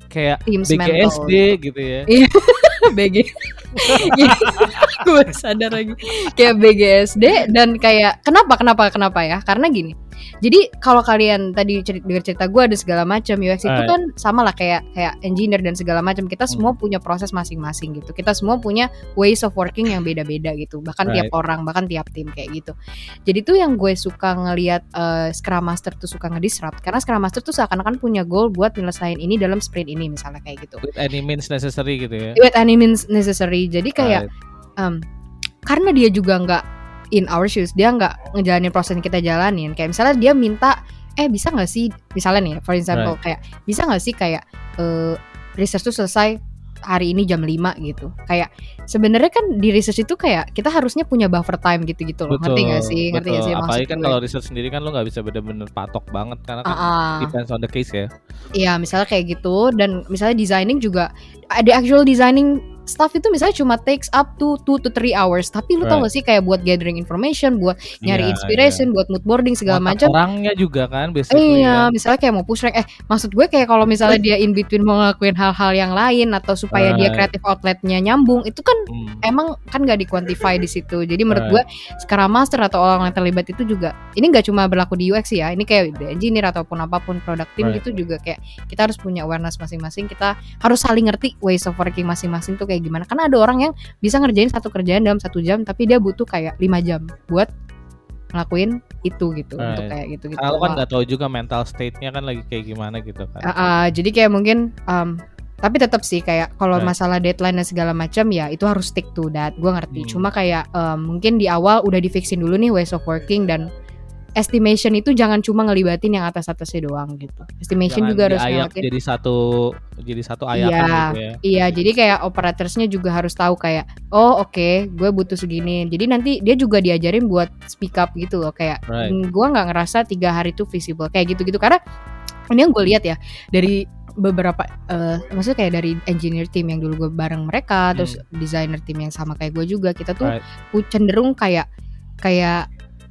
kayak team's BGSD mental. gitu ya. BG gue sadar lagi kayak BGSD dan kayak kenapa kenapa kenapa ya karena gini jadi kalau kalian tadi cerita, dengar cerita gue ada segala macam UX itu kan sama lah kayak kayak engineer dan segala macam kita semua Hmm. punya proses masing-masing gitu kita semua punya ways of working yang beda-beda gitu bahkan tiap Right. orang bahkan tiap tim kayak gitu jadi tuh yang gue suka ngelihat eh, Scrum Master tuh suka ngedisrupt karena Scrum Master tuh seakan-akan punya goal buat nyelesain ini dalam sprint ini misalnya kayak gitu With any means necessary gitu ya. with any means necessary jadi kayak Right. um, karena dia juga nggak in our shoes. Dia nggak ngejalanin proses yang kita jalanin. Kayak misalnya dia minta eh bisa nggak sih? Misalnya nih for example kayak bisa nggak sih kayak eh, research tuh selesai hari ini jam 5 gitu. Kayak sebenarnya kan di research itu kayak kita harusnya punya buffer time gitu-gitu loh. Ngerti nggak sih? Ngerti nggak betul. sih maksud Apalagi kan kalau research sendiri kan lo nggak bisa bener-bener patok banget karena kan ah. depends on the case ya. Iya, misalnya kayak gitu. Dan misalnya designing juga ada actual designing stuff itu misalnya cuma takes up to 2 to 3 hours. Tapi lu tau Right. gak sih kayak buat gathering information, buat nyari Iya, inspiration, buat mood boarding segala macam. Orangnya juga kan basically. Iya, kan. misalnya kayak mau push rank. Eh, maksud gue kayak kalau misalnya dia in between mau ngelakuin hal-hal yang lain atau supaya dia Right. kreatif outletnya nyambung, itu kan Hmm. emang kan gak di-quantify di situ. Jadi menurut Right. gue sekarang master atau orang yang terlibat itu juga ini nggak cuma berlaku di UX ya. Ini kayak di engineer ataupun apa pun product team Right. gitu juga kayak kita harus punya awareness masing-masing. Kita harus saling ngerti ways of working masing-masing tuh kayak gimana. Karena ada orang yang bisa ngerjain satu kerjaan dalam satu jam tapi dia butuh kayak lima jam buat ngelakuin itu gitu untuk Right. kayak gitu gitu. Lo kan nggak tahu juga mental state-nya kan lagi kayak gimana gitu kan. Ah, ah, jadi kayak mungkin um, tapi tetap sih kayak kalau Right. masalah deadline dan segala macam ya itu harus stick to that gue ngerti Hmm. cuma kayak um, mungkin di awal udah di fixin dulu nih ways of working dan estimation itu jangan cuma ngelibatin yang atas atasnya doang gitu estimation Jangan juga harus diayak ngeliatin jadi satu jadi satu ayakan Iya. gitu ya. Iya, jadi kayak operatorsnya juga harus tahu kayak, oh oke, gue butuh segini. Jadi nanti dia juga diajarin buat speak up gitu loh, kayak Right. "Hmm, gue nggak ngerasa tiga hari itu visible, kayak gitu-gitu. Karena ini yang gue lihat ya dari beberapa, eh maksudnya kayak dari engineer team yang dulu gue bareng mereka, terus designer tim yang sama kayak gue juga, kita tuh Hmm. Right. cenderung kayak kayak